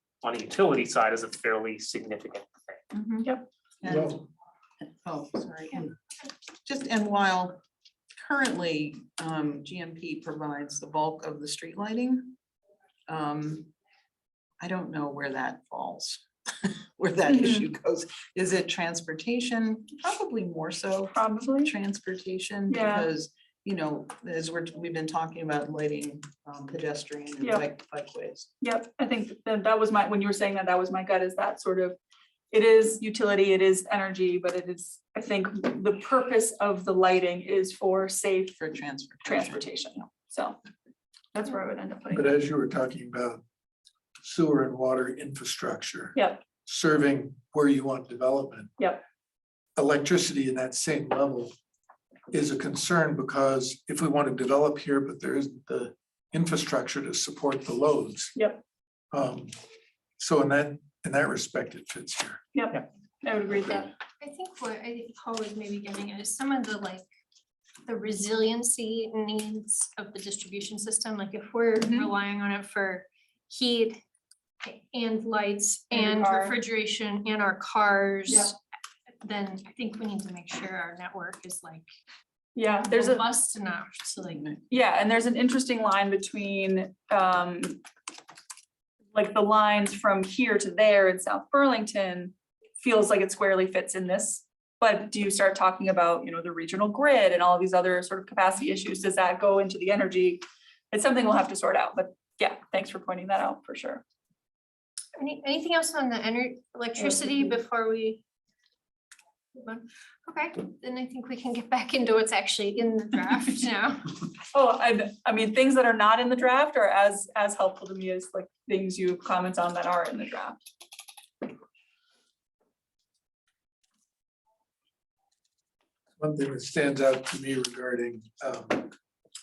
on the utility side is a fairly significant thing. Mm-hmm. And, oh, sorry, and just, and while currently, um, GMP provides the bulk of the street lighting. Um, I don't know where that falls, where that Mhm. issue goes. Is it transportation? Probably more so Probably. transportation Yeah. because, you know, as we're, we've been talking about lighting um, pedestrian and Yeah. bike, bikeways. Yep, I think that that was my, when you were saying that, that was my gut is that sort of, it is utility, it is energy, but it is, I think the purpose of the lighting is for safe For transportation. transportation. So that's where I would end up putting But it. as you were talking about sewer and water infrastructure. Yep. Serving where you want development. Yep. Electricity in that same level is a concern because if we want to develop here, but there isn't the infrastructure to support the loads. Yep. Um, so in that, in that respect, it fits here. I would agree with that. I think what I think Paul was maybe getting at is some of the like, the resiliency needs of the distribution system, like if we're Mhm. relying on it for heat and lights And your and car. refrigeration and our Yeah. cars, then I think we need to make sure our network is like Yeah, there's a, robust enough to like. yeah, and there's an interesting line between, um, like the lines from here to there in South Burlington feels like it squarely fits in this. But do you start talking about, you know, the regional grid and all these other sort of capacity issues? Does that go into the energy? It's something we'll have to sort out, but yeah, thanks for pointing that out for sure. Any, anything else on the energy, electricity before we? move on? Okay, then I think we can get back into what's actually in the draft now. Oh, I, I mean, things that are not in the draft are as, as helpful to me as like things you comment on that are in the draft. One thing that stands out to me regarding um,